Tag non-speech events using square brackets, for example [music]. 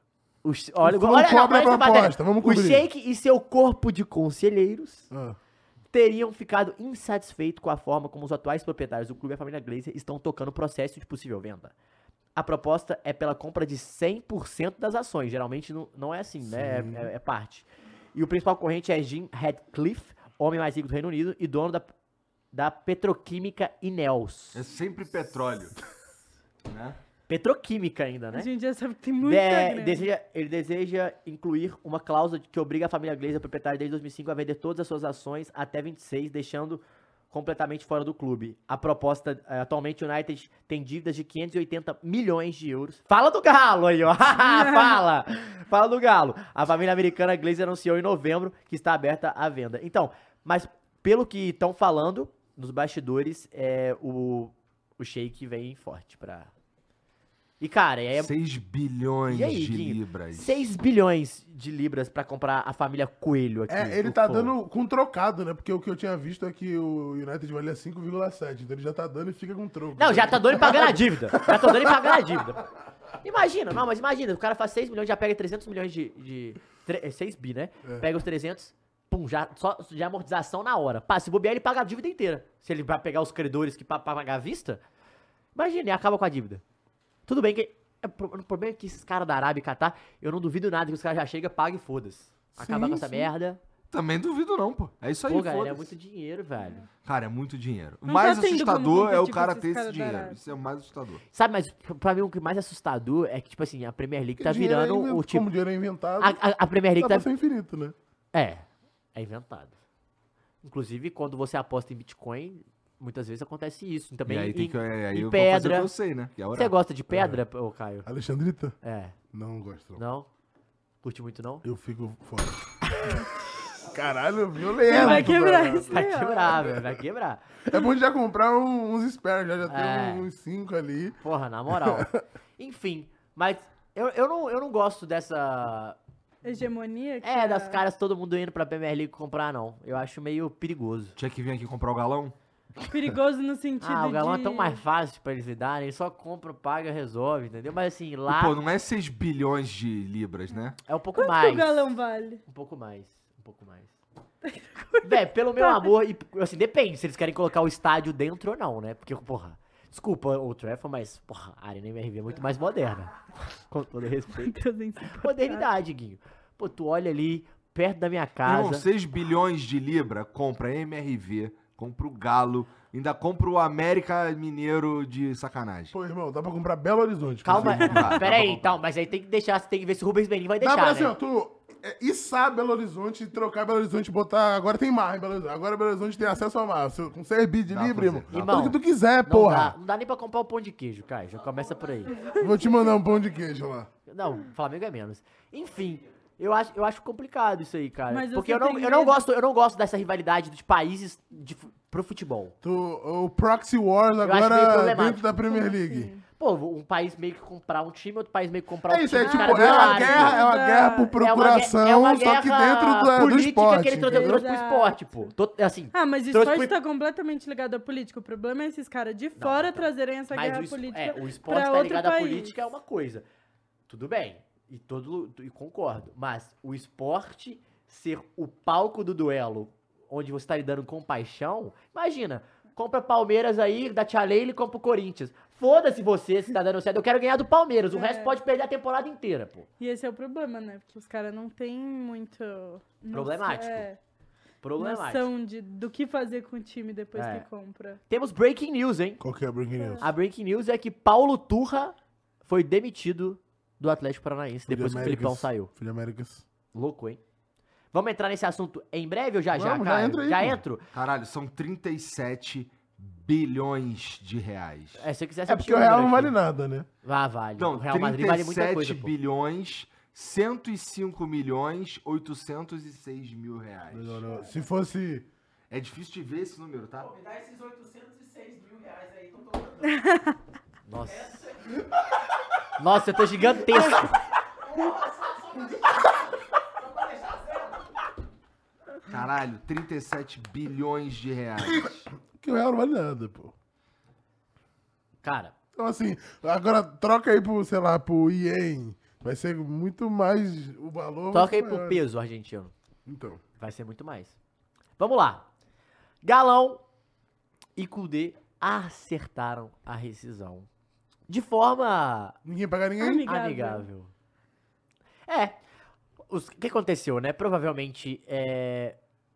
olha, Fulham olha, cobra a olha essa matéria. proposta, vamos O cobrir. Sheik e seu corpo de conselheiros Ah, teriam ficado insatisfeitos com a forma como os atuais proprietários do clube e a família Glazer estão tocando o processo de possível venda. A proposta é pela compra de 100% das ações. Geralmente não, não é assim, né? Sim. É, é- é parte. E o principal corrente é Jim Radcliffe, homem mais rico do Reino Unido e dono da, da petroquímica Ineos. É sempre petróleo. né? Petroquímica ainda, né? É, A gente já sabe que tem muita De- grana. deseja- ele deseja incluir uma cláusula de- que obriga a família Glazer, proprietária desde 2005, a vender todas as suas ações até 26, deixando completamente fora do clube. A proposta, eh, atualmente, o United tem dívidas de 580 milhões de euros. Fala do galo aí, ó! [laughs] Fala! Fala do galo! A família americana Glazer anunciou em novembro que está aberta à venda. Então, mas pelo que estão falando nos bastidores, é, o, o Sheik vem forte pra... E, cara, é, 6 bilhões E aí, de Guinho? libras. 6 bilhões de libras pra comprar a família Coelho aqui. É, ele por tá favor. dando com trocado, né? Porque o que eu tinha visto é que o United valia 5,7. Então ele já tá dando e fica com troco. Não, já tá dando e pagando a dívida. Já tá dando e pagando a dívida. Imagina, não, mas imagina, o cara faz 6 milhões, já pega 300 milhões de. de tre- é, 6 bi, né? Pega os 300, pum, já, só, já amortização na hora. Pá, se bobear, ele paga a dívida inteira. Se ele vai pegar os credores que pra, pra pagar à vista, imagina, ele acaba com a dívida. Tudo bem que. é, pro- o problema é que esses caras da Arábia e Catar, eu não duvido nada que os caras já chegam, pagam e foda-se. Acabar Sim, com essa sim. Tá merda. Também duvido não, pô. É isso aí, Pô, galera, é foda-se. muito dinheiro, velho. Cara, é muito dinheiro. O Mas mais já tem do assustador Bruno é o Guter, cara tipo, ter esses esse caras da dinheiro. Arábia. Isso é o mais assustador. Sabe, mas pra mim o que mais assustador é que, tipo assim, a Premier League tá Dinheiro é virando inventado, o tipo. Como dinheiro é inventado, A, a- a Premier dá League tá. pra ser infinito, né? É, é inventado. Inclusive, quando você aposta em Bitcoin, muitas vezes acontece isso também. e aí tem e- que. é, Aí e eu vou fazer o pedra. que eu sei, né? Que é Você orar. gosta de pedra, ô Caio? Alexandrita? É. Não gosto, não. Não? Curte muito, [laughs] não? Eu fico fora. Caralho, Ele violento. vai quebrar mano. isso né? Vai aí, ó. quebrar, velho. Vai quebrar. É bom já comprar um- uns spares, já, já É. tem uns cinco ali. [laughs] Porra, na moral. Enfim, mas eu, eu, não, eu não gosto dessa. hegemonia. que É, das a- caras todo mundo indo pra Premier League comprar, não. Eu acho meio perigoso. Tinha que vir aqui comprar o galão? Perigoso no sentido Ah, o galão de... é tão mais fácil pra eles lidarem, eles só compram, paga, resolve, entendeu? Mas assim, lá Pô, não é 6 bilhões de libras, né? é um pouco Quanto mais. que o galão vale? [laughs] Um pouco mais, um pouco mais. Vé, pelo Tá. meu amor, e, assim, depende se eles querem colocar o estádio dentro ou não, né? Porque, porra, desculpa o Trafford, mas, porra, a Arena MRV é muito mais [laughs] moderna. Com todo respeito. Deus insuportável. Modernidade, Guinho. Pô, tu olha ali, perto da minha Não, casa. 6 bilhões de libra, compra MRV, compra o Galo, ainda compra o América Mineiro de sacanagem. Pô, irmão, dá pra comprar Belo Horizonte. com Calma, seis [laughs] mil. dá pera pra aí, comprar. então, mas aí tem que deixar, você tem que ver se o Rubens Benin vai Dá deixar, pra né? um- assim, ó, tu é, içar Belo Horizonte, trocar Belo Horizonte e botar. Agora tem mar em Belo Horizonte. Agora Belo Horizonte tem acesso a mar. Se- Com 6 bi de Dá pra livre, fazer, irmão. dá pra Tudo fazer. que tu quiser, Não dá, porra. não dá nem pra comprar o pão de queijo, cara. Já começa por aí. Vou te mandar um pão de queijo lá. Não, Flamengo é menos. Enfim, eu acho, eu acho complicado isso aí, cara. Mas porque você eu não, tem eu, não medo- gosto, eu não gosto dessa rivalidade dos países de, fu- pro futebol. Tu, o Proxy Wars acho meio agora problemático. dentro da Premier League. Pô, um país meio que comprar um time, outro país meio que comprar É um isso, time. é os tipo, caras é uma dominarem. guerra, é uma guerra por É uma gue- procuração, é uma só que guerra dentro do, do política esporte. que eles entendeu? trouxeram trouxe pro Exato. esporte, pô. Tô- assim, Ah, mas o Trouxe esporte pro- tá completamente ligado à política. O problema é esses caras de fora trazerem essa mas guerra o, es- política é, o esporte pra tá outro ligado à país. política é uma coisa. Tudo bem. E todo lu- e concordo, mas o esporte ser o palco do duelo, onde você tá lidando com paixão, imagina, compra Palmeiras aí, da Tia Leila e compra o Corinthians. Foda-se você se tá dando certo, eu quero ganhar do Palmeiras, o É. resto pode perder a temporada inteira, pô. E esse é o problema, né? Porque os caras não têm muito... noção- Problemático. É, Problemático. noção de, do que fazer com o time depois É. que compra. Temos breaking news, hein? Qual que é a Breaking News? A breaking news é que Paulo Turra foi demitido do Atlético Paranaense depois que o Américas. Filipão saiu. Filho Américas. Louco, hein? Vamos entrar nesse assunto em breve ou já já, Vamos, já cara? entra aí, pô. entro? Caralho, são 37 bilhões de reais. É, se eu quiser É porque o Real não vale nada, né? Ah, vale. Não, o Real Madrid vale muita 37 coisa, pô. bilhões, 105 milhões, 806 mil reais. Melhorou. Se fosse. É difícil de ver esse número, tá? Me dá esses 806 mil reais aí que eu tô Nossa. Nossa, eu tô gigantesco. Caralho, 37 bilhões de reais. Que o Real não vale nada, pô. Cara, Então, assim, agora troca aí pro, sei lá, pro Ien. Vai ser muito mais. O valor. vai toca aí ser pro maior. peso argentino. Então. Vai ser muito mais. Vamos lá. Galão e Kudê acertaram a rescisão. De forma Ninguém paga ninguém? Amigo. Amigável. É. os- O que aconteceu, né? Provavelmente é,